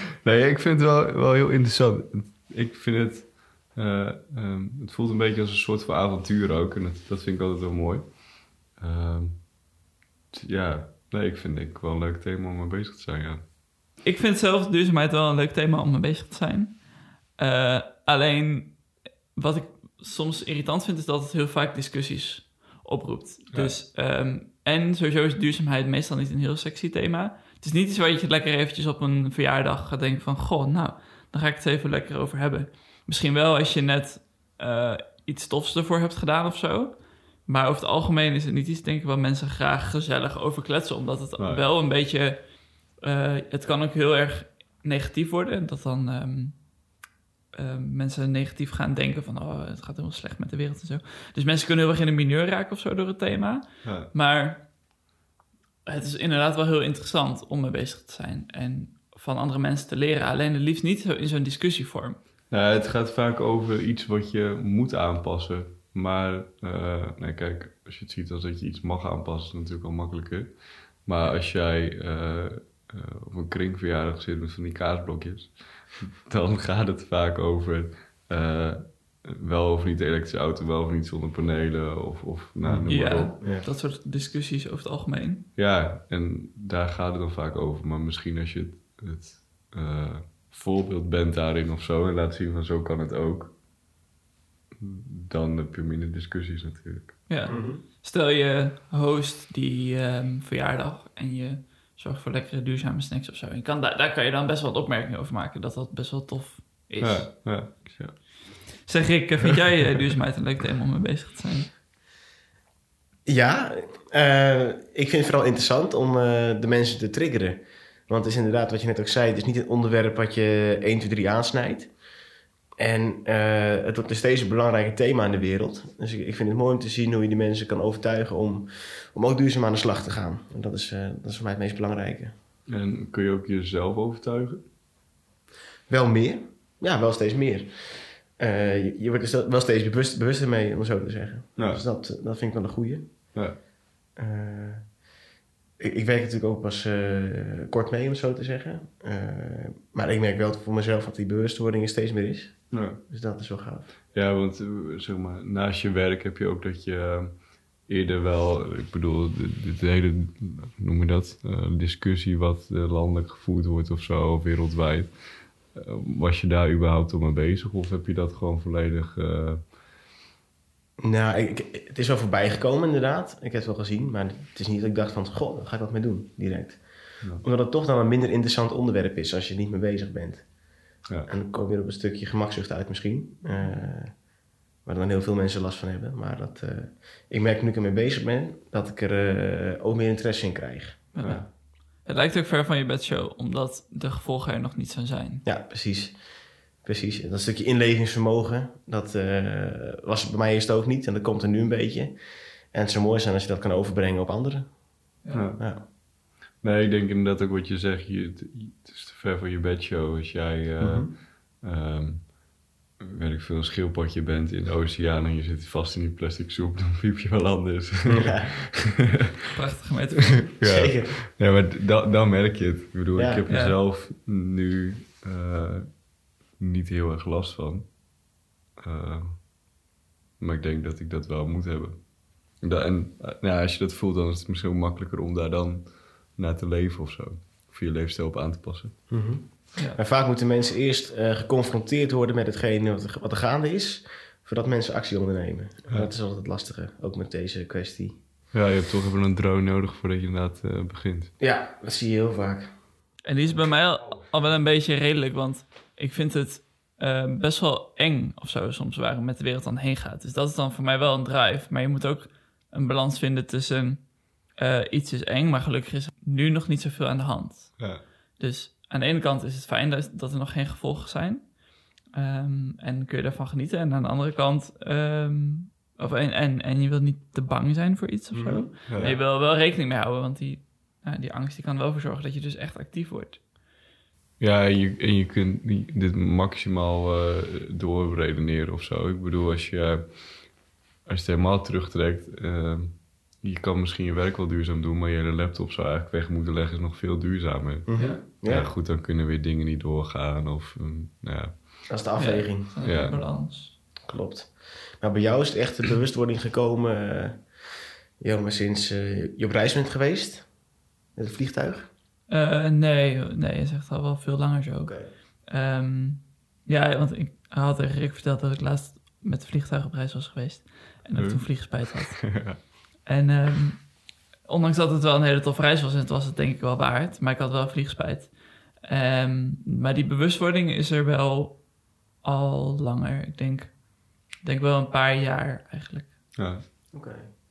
Nee, ik vind het wel, wel heel interessant. Ik vind het... eh, ehm, het voelt een beetje als een soort van avontuur ook. En dat, dat vind ik altijd wel mooi. Ehm, ja, nee, ik vind het wel een leuk thema om mee bezig te zijn, ja. Ik vind zelf duurzaamheid wel een leuk thema om mee bezig te zijn. Eh, alleen, wat ik soms irritant vind, is dat het heel vaak discussies oproept. Ja. Dus, ehm, en sowieso is duurzaamheid meestal niet een heel sexy thema. Het is niet iets waar je lekker eventjes op een verjaardag gaat denken van... Goh, nou, dan ga ik het even lekker over hebben. Misschien wel als je net eh, iets tofs ervoor hebt gedaan of zo. Maar over het algemeen is het niet iets, denk ik, waar mensen graag gezellig over kletsen. Omdat het Nee. wel een beetje... eh, het kan ook heel erg negatief worden. Dat dan ehm, ehm, mensen negatief gaan denken van... oh, het gaat helemaal slecht met de wereld en zo. Dus mensen kunnen heel erg in een mineur raken of zo door het thema. ja. Maar het is inderdaad wel heel interessant om mee bezig te zijn. En van andere mensen te leren. Alleen het liefst niet in zo'n discussievorm. Nou, het gaat vaak over iets wat je moet aanpassen. Maar, eh, nee, kijk, als je het ziet als dat je iets mag aanpassen, is het natuurlijk al makkelijker. Maar als jij eh, eh, op een kringverjaardag zit met van die kaasblokjes, dan gaat het vaak over eh, wel of niet de elektrische auto, wel of niet zonder panelen, of, of nou, noem maar Ja, op. Ja. dat soort discussies over het algemeen. Ja, en daar gaat het dan vaak over. Maar misschien als je het, het eh, voorbeeld bent daarin of zo en laat zien van zo kan het ook, dan heb je minder discussies natuurlijk. Ja. Stel je host die ehm, verjaardag en je zorgt voor lekkere duurzame snacks of zo. Je kan, daar, daar kan je dan best wel wat opmerkingen over maken dat dat best wel tof is. Ja, ja, ja. Zeg Rick, vind jij eh, duurzaamheid een leuk thema om mee bezig te zijn? Ja, eh, ik vind het vooral interessant om eh, de mensen te triggeren. Want het is inderdaad, wat je net ook zei, het is niet een onderwerp wat je 1, 2, 3 aansnijdt. En eh, het wordt nog steeds een belangrijk thema in de wereld. Dus ik, ik vind het mooi om te zien hoe je die mensen kan overtuigen om, om ook duurzaam aan de slag te gaan. En dat is, eh, dat is voor mij het meest belangrijke. En kun je ook jezelf overtuigen? Wel meer? Ja, wel steeds meer. Eh, je, je wordt er wel steeds bewust, bewuster mee, om zo te zeggen. Ja. Dus dat, dat vind ik wel een goeie. Ja. Ik, ik werk natuurlijk ook pas eh, kort mee, om het zo te zeggen. Eh, maar ik merk wel voor mezelf dat die bewustwording er steeds meer is. Ja. Dus dat is wel gaaf. Ja, want eh, zeg maar, naast je werk heb je ook dat je eerder wel, ik bedoel, de hele, noem je dat, discussie wat landelijk gevoerd wordt of zo, of wereldwijd. Was je daar überhaupt al mee bezig of heb je dat gewoon volledig... Nou, ik, ik- het is wel voorbij gekomen inderdaad. Ik heb het wel gezien, maar het is niet dat ik dacht van... Goh, daar ga ik wat mee doen, direct. Ja. Omdat het toch dan een minder interessant onderwerp is als je er niet mee bezig bent. ja. En dan kom je weer op een stukje gemakzucht uit misschien. eh, waar dan heel veel mensen last van hebben. Maar dat, eh, ik merk nu ik ermee bezig ben, dat ik er eh, ook meer interesse in krijg. Ja. Ja. Het lijkt ook ver van je bedshow, omdat de gevolgen er nog niet zo zijn. Ja, precies. Precies. Dat stukje inlevingsvermogen, dat eh, was bij mij eerst ook niet. En dat komt er nu een beetje. En het zou mooi zijn als je dat kan overbrengen op anderen. Ja. Ja. Nee, ik denk inderdaad ook wat je zegt, je, het, is te ver van je bedshow. Als jij, ehm, weet ik veel, een schildpadje bent in de oceaan en je zit vast in die plastic soep, dan piep je wel anders. Ja, Prachtige metafoor. Ja. zeker. Ja, maar d- dan, dan merk je het. Ik bedoel, Ja. ik heb er Ja. zelf nu eh, niet heel erg last van. Eh, maar ik denk dat ik dat wel moet hebben. Da- en eh, nou, ja, als je dat voelt, dan is het misschien ook makkelijker om daar dan naar te leven of zo. Of je leefstijl op aan te passen. Mhm. Ja. Maar vaak moeten mensen eerst eh, geconfronteerd worden met hetgene wat er, wat er gaande is, voordat mensen actie ondernemen. Ja. Dat is altijd het lastige, ook met deze kwestie. Ja, je hebt toch even een drone nodig voordat je inderdaad eh, begint. Ja, dat zie je heel vaak. En die is bij mij al, al wel een beetje redelijk, want ik vind het eh, best wel eng of zo soms waar het met de wereld dan heen gaat. Dus dat is dan voor mij wel een drive. Maar je moet ook een balans vinden tussen eh, iets is eng, maar gelukkig is er nu nog niet zoveel aan de hand. Ja. Dus aan de ene kant is het fijn dat, dat er nog geen gevolgen zijn. Ehm, en kun je daarvan genieten. En aan de andere kant, ehm, of en, en, en je wilt niet te bang zijn voor iets of zo. Ja. Maar je wil wel rekening mee houden, want die, nou, die angst die kan er wel voor zorgen dat je dus echt actief wordt. Ja, en je, en je kunt dit maximaal eh doorredeneren of zo. Ik bedoel, als je, als je het helemaal terugtrekt, eh, je kan misschien je werk wel duurzaam doen, maar je hele laptop zou eigenlijk weg moeten leggen, is nog veel duurzamer. Ja. Ja. Ja, goed, dan kunnen weer dingen niet doorgaan of, nou ja. dat is de afweging. Ja, balans. Klopt. Maar bij jou is het echt de bewustwording gekomen, eh ja, maar sinds eh, je op reis bent geweest met het vliegtuig? Eh, nee, nee, het is echt al wel veel langer zo. Ehm, ja, want ik had tegen Rick verteld dat ik laatst met het vliegtuig op reis was geweest. En dat ik toen vliegspijt had. En ehm, ondanks dat het wel een hele toffe reis was, en het was het denk ik wel waard, maar ik had wel vliegspijt. Ehm, maar die bewustwording is er wel al langer. Ik denk, denk wel een paar jaar eigenlijk. ja. Oké.